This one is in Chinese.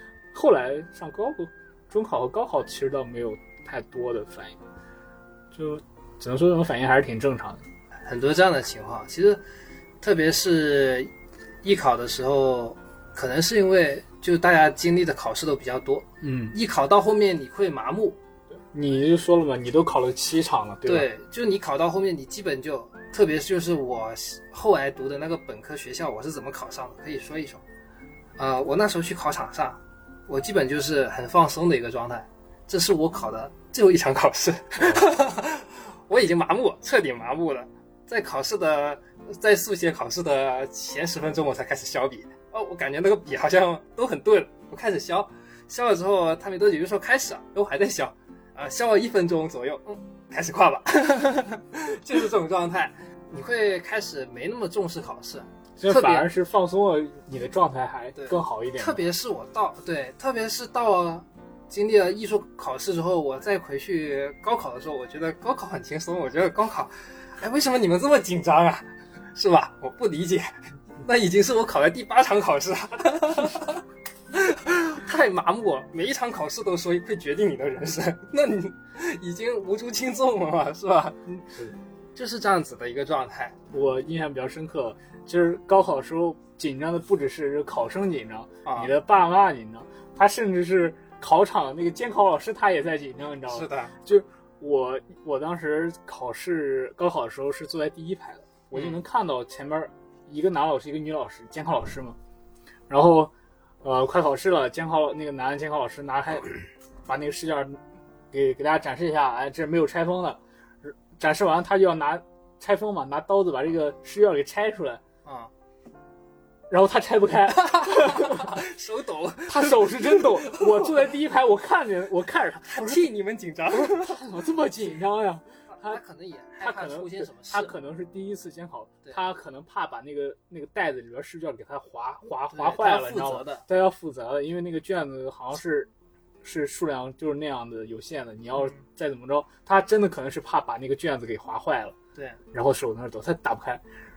后来上高考、中考和高考其实倒没有太多的反应，就只能说这种反应还是挺正常的。很多这样的情况。其实，特别是艺考的时候，可能是因为就大家经历的考试都比较多，嗯，艺考到后面你会麻木，你就说了嘛，你都考了七场了，吧？对，就你考到后面你基本就特别就是我后来读的那个本科学校，我是怎么考上的，可以说一说。呃，我那时候去考场上，我基本就是很放松的一个状态。这是我考的最后一场考试，我已经麻木，彻底麻木了。在考试的，在速写考试的前十分钟，我才开始削笔。哦，我感觉那个笔好像都很钝，我开始削，削了之后，他没多久就说开始啊，我还在削，啊，削了一分钟左右，嗯，开始跨吧， 就是这种状态。你会开始没那么重视考试，这特别反而是放松了，你的状态还对更好一点。特别是我到对，特别是到了经历了艺术考试之后，我再回去高考的时候，我觉得高考很轻松。我觉得高考，哎，为什么你们这么紧张啊？ 是吧？我不理解，那已经是我考的第八场考试了。 太麻木了，每一场考试都说会决定你的人生， 那你已经无足轻重了嘛，是吧？嗯是 就是这样子的一个状态。我印象比较深刻，就是高考时候紧张的不只是考生紧张，啊你的爸妈紧张，他甚至是考场那个监考老师他也在紧张，你知道是吗？的，我我当时考试高考的时候是坐在第一排的，我就能看到前面一个男老师一个女老师，监考老师嘛。然后，呃，快考试了，监考那个男监考老师拿开，把那个试卷给给大家展示一下，哎，这没有拆封的。展示完他就要拿拆封嘛，拿刀子把这个试卷给拆出来，啊、然后他拆不开， 手抖， 他手是真抖。我坐在第一排，我看见我看着他，我说替你们紧张。他怎么这么紧张呀？他可能也害他怕可能出现什么事，他可能是第一次监考对，他可能怕把那个那个袋子里边试卷给他划划对划他坏要了，你负知道责吗？的，他要负责的，因为那个卷子好像是是数量就是那样的有限的，你要嗯再怎么着，他真的可能是怕把那个卷子给划坏了，对，然后手在那抖，他打不开，